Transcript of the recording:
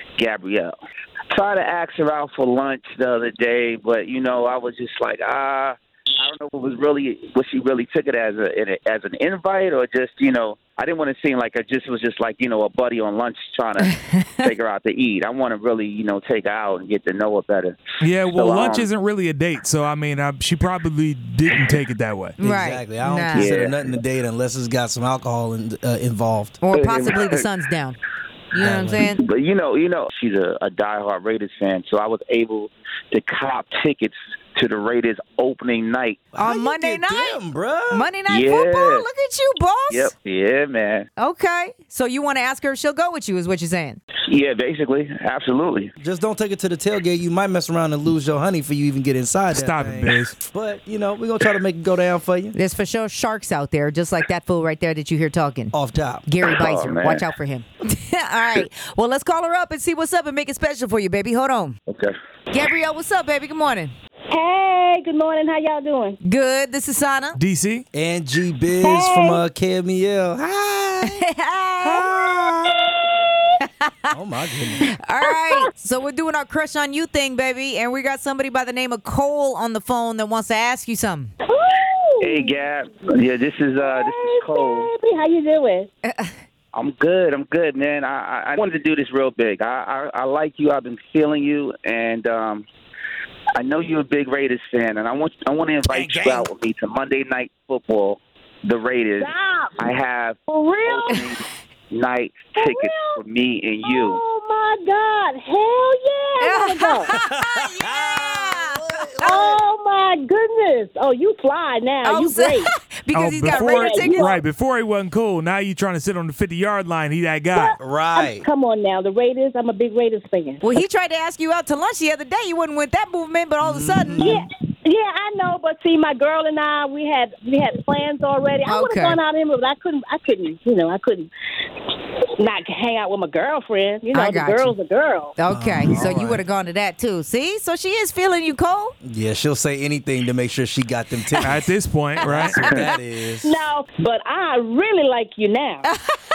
Gabrielle. Tried to ask her out for lunch the other day, but you know I was just like, ah, I don't know what was really what she really took it as a in a- as an invite or just you know I didn't want to seem like I just was just like you know a buddy on lunch trying to take her out to eat. I want to really you know take her out and get to know her better. Yeah, well, So, um, lunch isn't really a date, so I mean, I, she probably didn't take it that way. Right. Exactly. I don't Nah. consider Yeah. nothing a date unless it's got some alcohol in, uh, involved. Or possibly the sun's down. You know what I'm saying? But you know, you know, she's a, a diehard Raiders fan, so I was able to cop tickets to the Raiders opening night. How On you Monday get night? them, bruh? Monday night Yeah. football. Look at you, boss. Yep. Yeah, man. Okay. So you want to ask her if she'll go with you, is what you're saying. Yeah, basically, absolutely. Just don't take it to the tailgate. You might mess around and lose your honey for you even get inside. that Stop it, thing. Biz. But you know we're gonna try to make it go down for you There's for sure sharks out there, just like that fool right there that you hear talking. off top. Gary Oh, Biser. man. Watch out for him. All right. Well, let's call her up and see what's up and make it special for you, baby. Hold on. Okay. Gabrielle, what's up, baby? Good morning. Hey, good morning. How y'all doing? Good. This is Sana. DC, And G Biz from uh, KMEL. Hi. oh my goodness. All right. So we're doing our crush on you thing, baby, and we got somebody by the name of Cole on the phone that wants to ask you something. Hey, Gab. Yeah, this is uh, this is Cole. Baby, how you doing? I'm good. I'm good, man. I I, I wanted to do this real big. I, I I like you. I've been feeling you, and um, I know you're a big Raiders fan, and I want I want to invite you out with me to Monday Night Football, the Raiders. Stop. I have For real? opening night tickets for me and you. Oh my God! Hell yeah! I gotta go. yeah. oh my goodness! Oh, you fly now. Oh, you so- great. because oh, he's got before Raider tickets. right before he wasn't cool. Now you trying to sit on the fifty yard line. He that guy. Right. Come on now, the Raiders. I'm a big Raiders fan. Well, he tried to ask you out to lunch the other day. You wouldn't with that movement, but all of a sudden, Yeah, yeah, I know. But see, my girl and I, we had we had plans already. I would Okay. have gone out anyway, but I couldn't. I couldn't. You know, I couldn't not hang out with my girlfriend. You know, I the got you. girl's a girl. Okay, Ah, so you right. would have gone to that too. See, so she is feeling you, Cole. Yeah, she'll say anything to make sure she got them tickets. At this point, right? That's what that is. No, but I really like you now.